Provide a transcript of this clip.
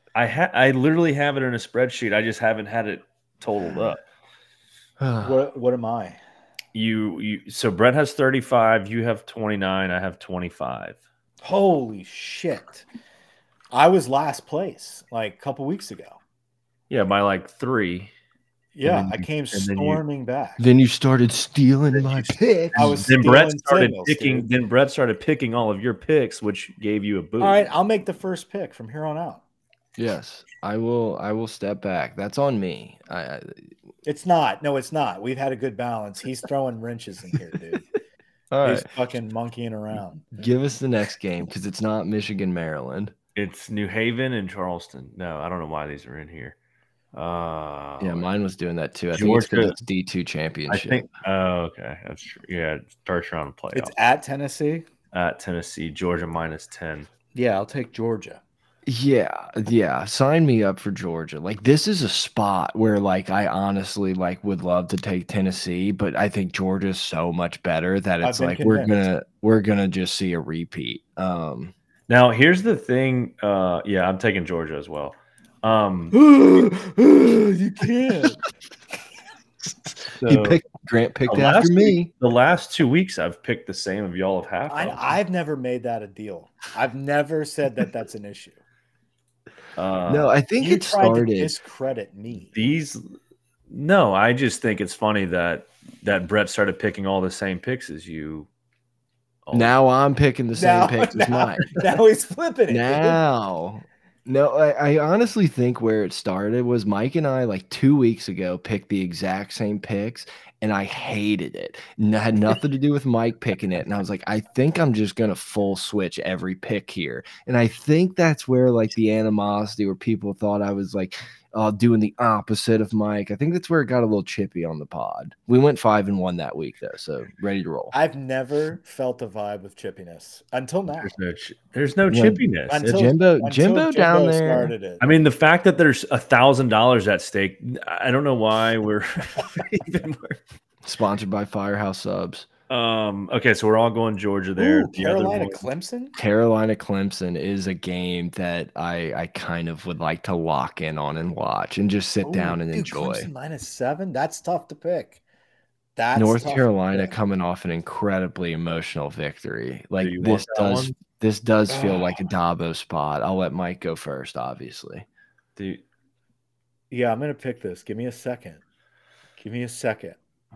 I ha- I literally have it in a spreadsheet. I just haven't had it totaled up. What what am I? You you so Brett has 35, you have 29, I have 25. Holy shit. I was last place like a couple weeks ago. Yeah, by like three. Yeah, then I came and then you- storming back. Then you started stealing my picks. I was Then Brett started signals, picking. dude. Then Brett started picking all of your picks, which gave you a boost. All right, I'll make the first pick from here on out. Yes, I will. I will step back. That's on me. I, I It's not. No, it's not. We've had a good balance. He's throwing wrenches in here, dude. all He's right. fucking monkeying around. Give us the next game because it's not Michigan, Maryland. It's New Haven and Charleston. No, I don't know why these are in here. Uh, Yeah, mine was doing that too. I think it's Georgia- because it's D two championship. I championship. think. Oh, okay, that's true. Yeah, it starts around the playoff It's at Tennessee. at Tennessee, Georgia minus ten. Yeah, I'll take Georgia. Yeah, yeah. Sign me up for Georgia. Like this is a spot where like I honestly like would love to take Tennessee, but I think Georgia's so much better that I've it's like we're gonna we're gonna just see a repeat. Um Now, here's the thing. Uh, yeah, I'm taking Georgia as well. Um, you can't. he so picked Grant picked the after last me. the last two weeks, I've picked the same of y'all have half. I, I've never made that a deal. I've never said that that's an issue. Uh, no, I think You it tried to started discredit me. these. No, I just think it's funny that that Brett started picking all the same picks as you. all- now I'm picking the same Now- picks as now- mine. Now he's flipping it. now no I, I honestly think where it started was mike and i like two weeks ago picked the exact same picks and i hated it. And it had nothing to do with mike picking it and i was like i think i'm just gonna full switch every pick here. And i think that's where like the animosity where people thought i was like uh, doing the opposite of mike i think that's where it got a little chippy on the pod we went five and one that week though so ready to roll I've never felt a vibe of chippiness until now. There's no, ch- there's no When- chippiness. Until, Jimbo- until Jimbo down there. started it. I mean, the fact that there's a thousand dollars at stake, I don't know why we're even. sponsored by firehouse subs Um. Okay, so we're all going Georgia there. Ooh, The Carolina one- Clemson. Carolina Clemson is a game that I I kind of would like to lock in on and watch and just sit Ooh, down and dude, enjoy. Clemson minus seven. That's tough to pick. That's North tough to Carolina coming off an incredibly emotional victory. Like you this does one? this does feel like a Dabo spot. I'll let Mike go first, obviously. Dude, Yeah, I'm gonna pick this. Give me a second. Give me a second.